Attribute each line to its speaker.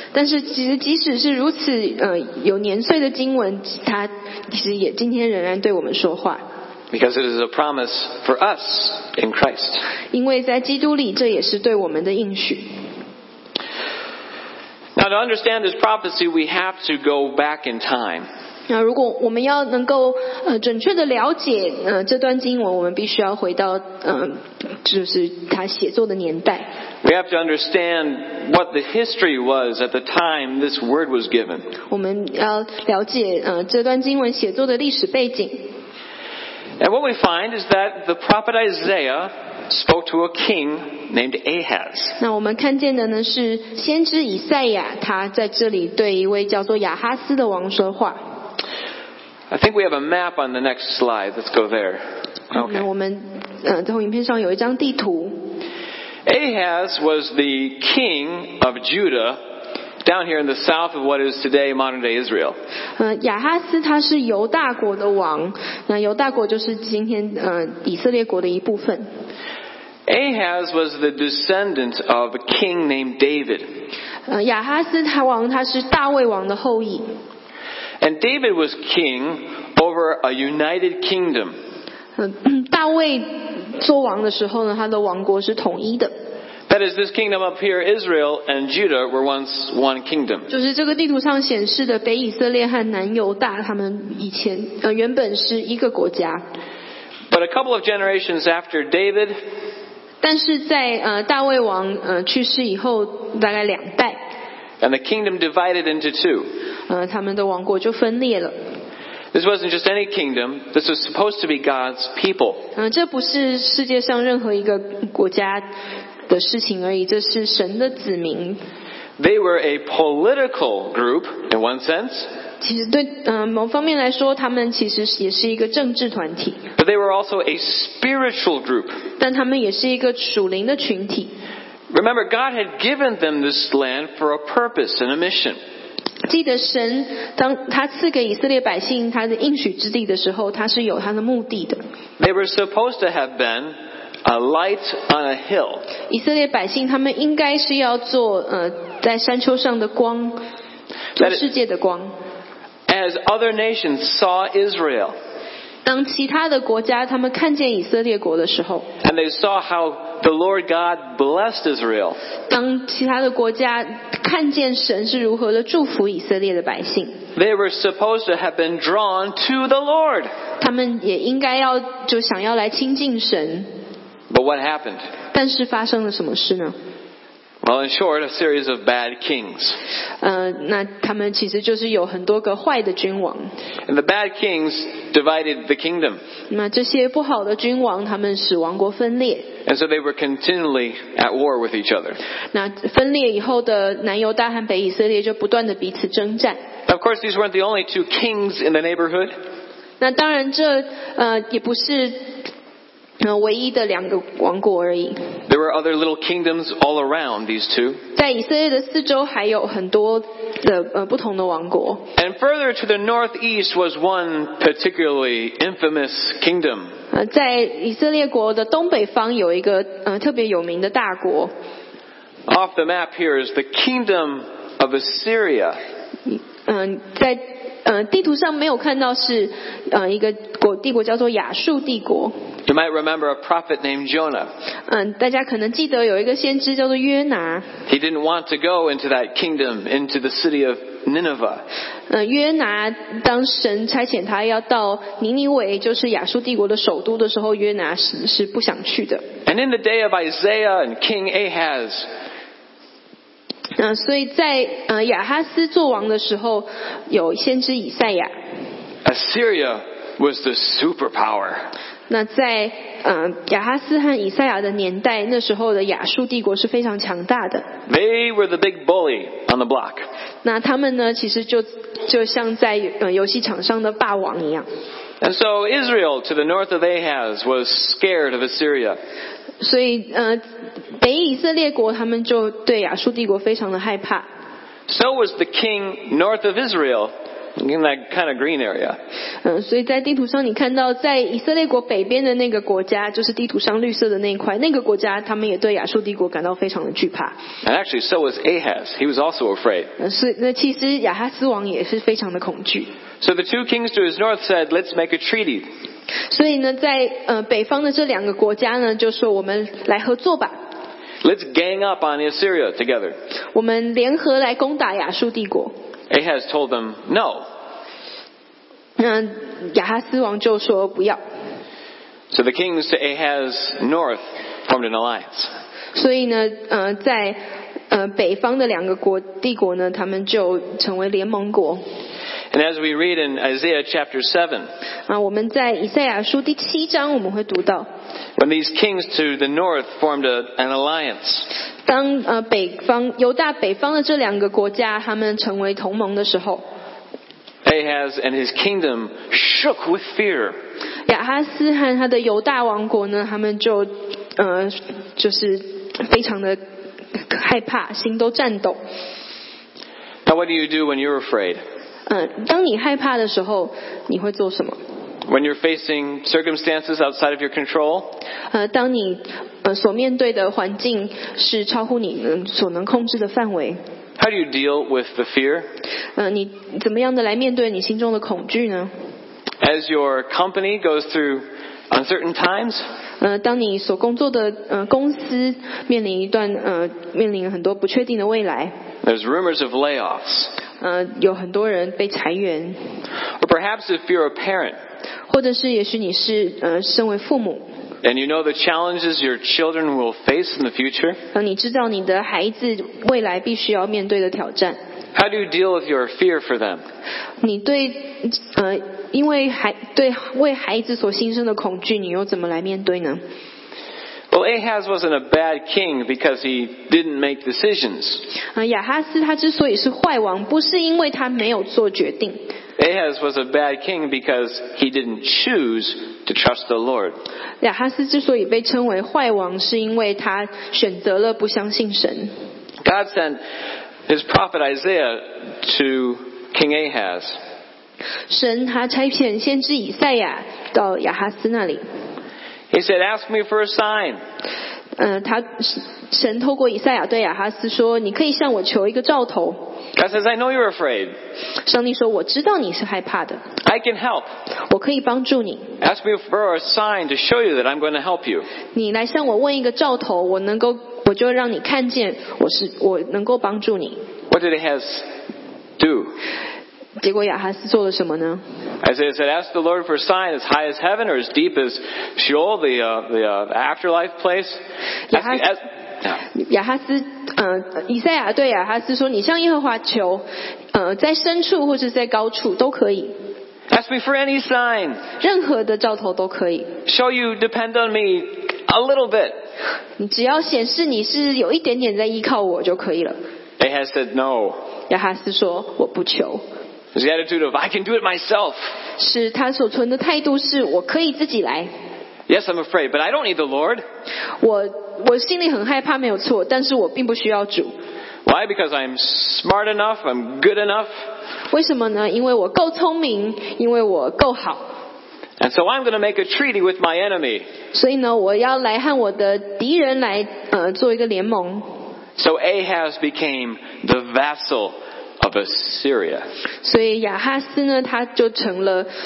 Speaker 1: 但是，其实即使是如此，呃，有年岁的经文，它其实也今天仍然对我们说话，
Speaker 2: Because it is a promise for us in Christ.
Speaker 1: 因为在基督里，这也是对我们的应许。
Speaker 2: Now, to understand this prophecy, we have to go back in time.
Speaker 1: 那如果我们要能够呃准确的了解呃这段经文，我们必须要回到呃就是他写作的年代，
Speaker 2: We have to understand what the history was at the time this word was given.
Speaker 1: 我们要了解呃这段经文写作的历史背景。
Speaker 2: And what we find is that the prophet Isaiah spoke to a king named Ahaz.
Speaker 1: 那我们看见的呢是先知以赛亚，他在这里对一位叫做亚哈斯的王说话。
Speaker 2: I think we have a map on the next slide. Let's go there.
Speaker 1: 那
Speaker 2: Okay.
Speaker 1: 我们呃，在影片上有一张地图。
Speaker 2: Ahaz was the king of Judah down here in the south of what is today modern day Israel.
Speaker 1: 呃，亚哈斯他是犹大国的王，那犹大国就是今天呃以色列国的一部分。
Speaker 2: Ahaz was the descendant of a king named David.
Speaker 1: 呃，亚哈斯他王他是大卫王的后裔，
Speaker 2: And David was king over a united kingdom
Speaker 1: 嗯，大卫做王的时候呢，他的王国是统一的，
Speaker 2: That is, this kingdom up here, Israel and Judah, were once one kingdom.
Speaker 1: 就是这个地图上显示的北以色列和南犹大，他们以前呃原本是一个国家，
Speaker 2: But a couple of generations after David,
Speaker 1: 但是在呃大卫王呃去世以后，大概两代，
Speaker 2: and the kingdom divided into two.
Speaker 1: 呃他们的王国就分裂了。
Speaker 2: This wasn't just any kingdom, this was supposed to be God's people.
Speaker 1: 嗯、这不是世界上任何一个国家的事情而已，这是神的子民。
Speaker 2: They were a political group, in one sense,
Speaker 1: 其实对，嗯、某方面来说，他们其实也是一个政治团体，
Speaker 2: but they were also a spiritual group.
Speaker 1: 但他们也是一个属灵的群体。
Speaker 2: Remember, God had given them this land for a purpose and a mission.
Speaker 1: 记得神当他赐给以色列百姓他的应许之地的时候，他是有他的目的的。
Speaker 2: They were supposed to have been a light on a hill.
Speaker 1: 以色列百姓他们应该是要做呃，在山丘上的光，做
Speaker 2: That is-
Speaker 1: 世界的光。
Speaker 2: As other nations saw Israel,
Speaker 1: 当其他的国家他们看见以色列国的时候，
Speaker 2: and they saw how the Lord God blessed Israel,
Speaker 1: 当其他的国家看见神是如何的祝福以色列的百姓，
Speaker 2: they were supposed to have been drawn to the Lord.
Speaker 1: 他们也应该要就想要来亲近神。
Speaker 2: But what happened?
Speaker 1: 但是发生了什么事呢？
Speaker 2: Well, in short, a series of bad kings.
Speaker 1: 呃，那他们其实就是有很多个坏的君王。
Speaker 2: And the bad kings divided the kingdom.
Speaker 1: 那这些不好的君王，他们使王国分裂。
Speaker 2: And so they were continually at war with each other.
Speaker 1: 那分裂以后的南犹大和北以色列就不断的彼此征战。
Speaker 2: Of course, these weren't the only two kings in the neighborhood.
Speaker 1: 那当然这，呃也不是呃唯一的两个王国而已，
Speaker 2: There were other little kingdoms all around these two.
Speaker 1: 在以色列的四周还有很多的呃不同的王国。
Speaker 2: And further to the northeast was one particularly infamous kingdom.
Speaker 1: 呃，在以色列国的东北方有一个呃特别有名的大国，
Speaker 2: Off the map here is the kingdom of Assyria.
Speaker 1: 嗯、在呃地图上没有看到是呃一个国帝国叫做亚述帝国。
Speaker 2: You might remember a prophet named Jonah.
Speaker 1: 嗯，大家可能记得有一个先知叫做约拿，
Speaker 2: He didn't want to go into that kingdom, into the city of Nineveh.
Speaker 1: 呃，约拿当神差遣他要到尼尼微，就是亚述帝国的首都的时候，约拿是是不想去的。
Speaker 2: And in the day of Isaiah and King Ahaz,
Speaker 1: 嗯、所以在呃亚哈斯做王的时候，有先知以赛亚。
Speaker 2: Assyria was the superpower.
Speaker 1: 那在呃亚哈斯和以赛亚的年代，那时候的亚述帝国是非常强大的。
Speaker 2: They were the big bully on the block.
Speaker 1: 那他们呢，其实就就像在呃游戏场上的霸王一样。
Speaker 2: And so Israel to the north of Ahaz was scared of Assyria.
Speaker 1: 所以呃，北以色列国他们就对亚述帝国非常的害怕。
Speaker 2: So was the king north of Israel in that kind of green area.
Speaker 1: 嗯，所以在地图上你看到，在以色列国北边的那个国家，就是地图上绿色的那一块，那个国家他们也对亚述帝国感到非常的惧怕。
Speaker 2: And actually, so was Ahaz. He was also afraid.
Speaker 1: 呃，所以那其实亚哈斯王也是非常的恐惧。
Speaker 2: So the two kings to his north said, Let's make a treaty.
Speaker 1: 所以呢，在呃北方的这两个国家呢，就说我们来合作吧，
Speaker 2: Let's gang up on Assyria together.
Speaker 1: 我们联合来攻打亚述帝国。
Speaker 2: Ahaz told them, No.
Speaker 1: 那亚哈斯王就说不要，
Speaker 2: So the kings to Ahaz north formed an alliance.
Speaker 1: 所以呢，呃，在呃北方的两个国帝国呢，他们就成为联盟国。
Speaker 2: And as we read in Isaiah chapter 7,
Speaker 1: 啊，我们在以赛亚书第七章我们会读到，
Speaker 2: when these kings to the north formed a, an alliance,
Speaker 1: 当呃北方犹大北方的这两个国家他们成为同盟的时候，
Speaker 2: Ahaz and his kingdom shook with fear.
Speaker 1: 亚哈斯和他的犹大王国呢，他们就呃就是非常的害怕，心都颤抖。呃
Speaker 2: Now, what do you do when you're afraid?
Speaker 1: 嗯、当你害怕的时候，你会做什么？
Speaker 2: When you're facing circumstances outside of your control,
Speaker 1: 呃，当你呃所面对的环境是超乎你能所能控制的范围，
Speaker 2: how do you deal with the fear?
Speaker 1: 呃，你怎么样的来面对你心中的恐惧呢？
Speaker 2: As your company goes through uncertain times,
Speaker 1: 呃，当你所工作的呃公司面临一段呃面临很多不确定的未来，
Speaker 2: there's rumors of layoffs.
Speaker 1: 呃，有很多人被裁员，
Speaker 2: Or perhaps if you're a parent
Speaker 1: 或者是也许你是呃身为父母，
Speaker 2: and you know the challenges your children will face in the future,
Speaker 1: 呃，你知道你的孩子未来必须要面对的挑战，
Speaker 2: how do you deal with your fear for them?
Speaker 1: 你对呃因为孩对为孩子所心生的恐惧，你又怎么来面对呢？
Speaker 2: Well, Ahaz wasn't a bad king because he didn't make decisions.
Speaker 1: 呃，亚哈斯他之所以是坏王，不是因为他没有做决定，
Speaker 2: Ahaz was a bad king because he didn't choose to trust the Lord.
Speaker 1: 亚哈斯之所以被称为坏王，是因为他选择了不相信神。
Speaker 2: God sent his prophet Isaiah to King Ahaz.
Speaker 1: 神他差遣先知以赛亚到亚哈斯那里，
Speaker 2: He said, Ask me for a sign.
Speaker 1: 呃，他神透过以赛亚对亚哈斯说：“你可以向我求一个兆头。
Speaker 2: God says, I know you're afraid. ”
Speaker 1: 上帝说：“我知道你是害怕的，
Speaker 2: I can help.
Speaker 1: 我可以帮助你。
Speaker 2: Ask me for a sign to show you that I'm going to help you.
Speaker 1: 你来向我问一个兆头，我能够，我就让你看见我是我能够帮助你。
Speaker 2: What did Ahaz do? ”
Speaker 1: 结果亚哈斯做了什么呢？
Speaker 2: Isaiah said, Ask the Lord for a sign as high as heaven or as deep as Sheol, the, uh, the uh, afterlife place.
Speaker 1: Yeah,
Speaker 2: Ask-
Speaker 1: I-
Speaker 2: ask- yeah.
Speaker 1: 亚哈斯，呃，以赛亚对亚哈斯说：“你向耶和华求，呃，在深处或者在高处都可以，
Speaker 2: Ask me for any sign.
Speaker 1: 任何的兆头都可以。
Speaker 2: Show you depend on me a little bit.
Speaker 1: 你只要显示你是有一点点在依靠我就可以了。
Speaker 2: Ahaz said, No. ”
Speaker 1: 亚哈斯说：“我不求。
Speaker 2: It was the attitude of, I can do it myself. ”
Speaker 1: 是他所存的态度是：“我可以自己来。
Speaker 2: Yes, I'm afraid, but I don't need the Lord.
Speaker 1: 我”我心里很害怕，没有错，但是我并不需要主。
Speaker 2: Why? Because I'm smart enough, I'm good enough,
Speaker 1: 为什么呢？因为我够聪明，因为我够好，
Speaker 2: and so I'm going to make a treaty with my enemy.
Speaker 1: 所以呢，我要来和我的敌人来呃做一个联盟。
Speaker 2: So Ahaz became the vassal of Assyria.
Speaker 1: 所以亚哈斯呢，他就成了